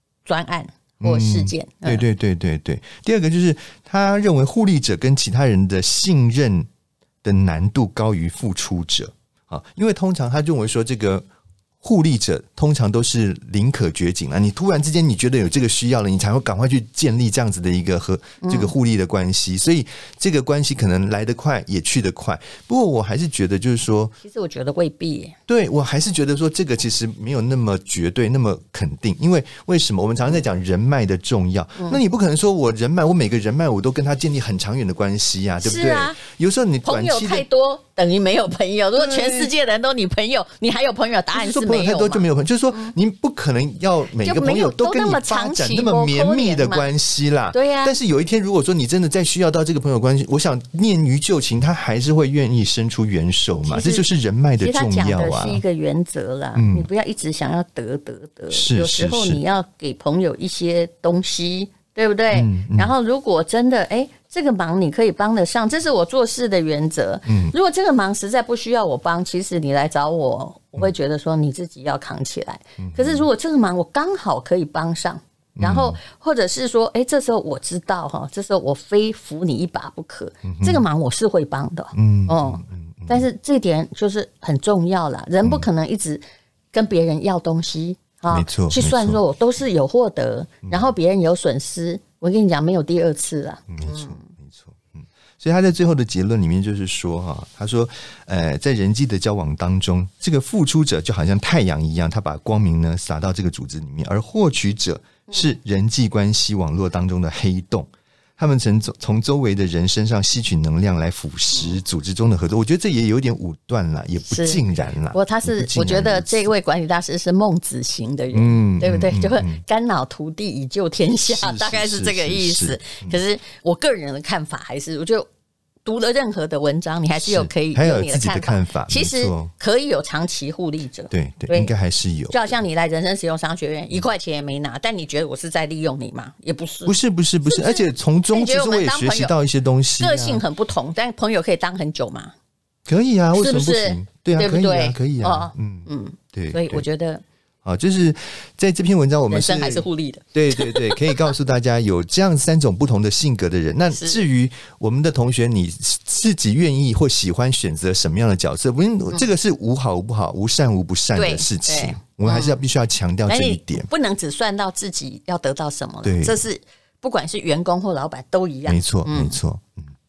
专案或事件，嗯对对对对对。第二个就是他认为互利者跟其他人的信任的难度高于付出者啊，因为通常他认为说这个互利者通常都是宁可绝境啊！你突然之间你觉得有这个需要了，你才会赶快去建立这样子的一个和这个互利的关系，所以这个关系可能来得快，也去得快。不过我还是觉得，就是说，其实我觉得未必，对我还是觉得说这个其实没有那么绝对，那么肯定。因为为什么我们常常在讲人脉的重要？嗯那你不可能说我人脉，我每个人脉我都跟他建立很长远的关系呀、对不是对？啊有时候你短朋友期太的。多等于没有朋友。如果全世界人都你朋友，你还有朋友？答不案是是说朋友没太有多嘛。嗯就没有朋友，就是说您不可能要每个就没朋友有都都跟那你么发长展期那么或绵勾密连的嘛关系啦。对呀但是有一天，如果说你真的再需要到这个朋友关系，我想念于旧情，他还是会愿意伸出援手嘛。其这实就是人脉其的实他重讲要的啊是。一个原则啦，嗯你不要一直想要得得得，是有时候是是你要给朋友一些东西，对不对？嗯嗯然后如果真的哎、这个忙你可以帮得上，这是我做事的原则。嗯如果这个忙实在不需要我帮，其实你来找我，我嗯会觉得说你自己要扛起来。可是如果这个忙我刚好可以帮上。嗯然后，或者是说，哎，这时候我知道哈，这时候我非扶你一把不可。这个忙我是会帮的，嗯哦，但是这点就是很重要啦，人不可能一直跟别人要东西啊，没错嗯去算没说我都是有获得，然后别人有损失，我跟你讲没有第二次啊。没错，没错，嗯。所以他在最后的结论里面就是说，哈，他说，呃，在人际的交往当中，这个付出者就好像太阳一样，他把光明呢洒到这个组织里面，而获取者嗯是人际关系网络当中的黑洞。他们从从周围的人身上吸取能量来腐蚀组织中的合作，我觉得这也有点武断了，也不嗯是尽然了。不过他也是不，尽我觉然得如此这位管理大师是孟子型的人，嗯对不对？嗯嗯就会嗯肝脑涂地以救天下，是是大概是这个意是思是。嗯可是我个人的看法还是，我觉得读了任何的文章，你还是有是可以还有你自己的看法其实没错可以有长期互利者，对对，对应该还是有。就好像你来人生使用商学嗯院，一块钱也没拿，但你觉得我是在利用你吗？也不是，不是不是不是，而且从中你其觉得实我们我也当学朋习友到一些东西、啊。个性很不同，但朋友可以当很久嘛。可以啊，为什么是不是行？对啊，对不可以啊，对可以啊哦，嗯嗯，对，所以我对觉得啊，就是在这篇文章我们人是生还是互利的。对对对，可以告诉大家有这样三种不同的性格的人。那是至于我们的同学，你自己愿意或喜欢选择什么样的角色，不，这个是无好无不好，无善无不善的嗯对事情对。嗯我们还是要必须要强调而这且一点。不能只算到自己要得到什么了对这是不管是员工或老板都一样没。错，没错，嗯，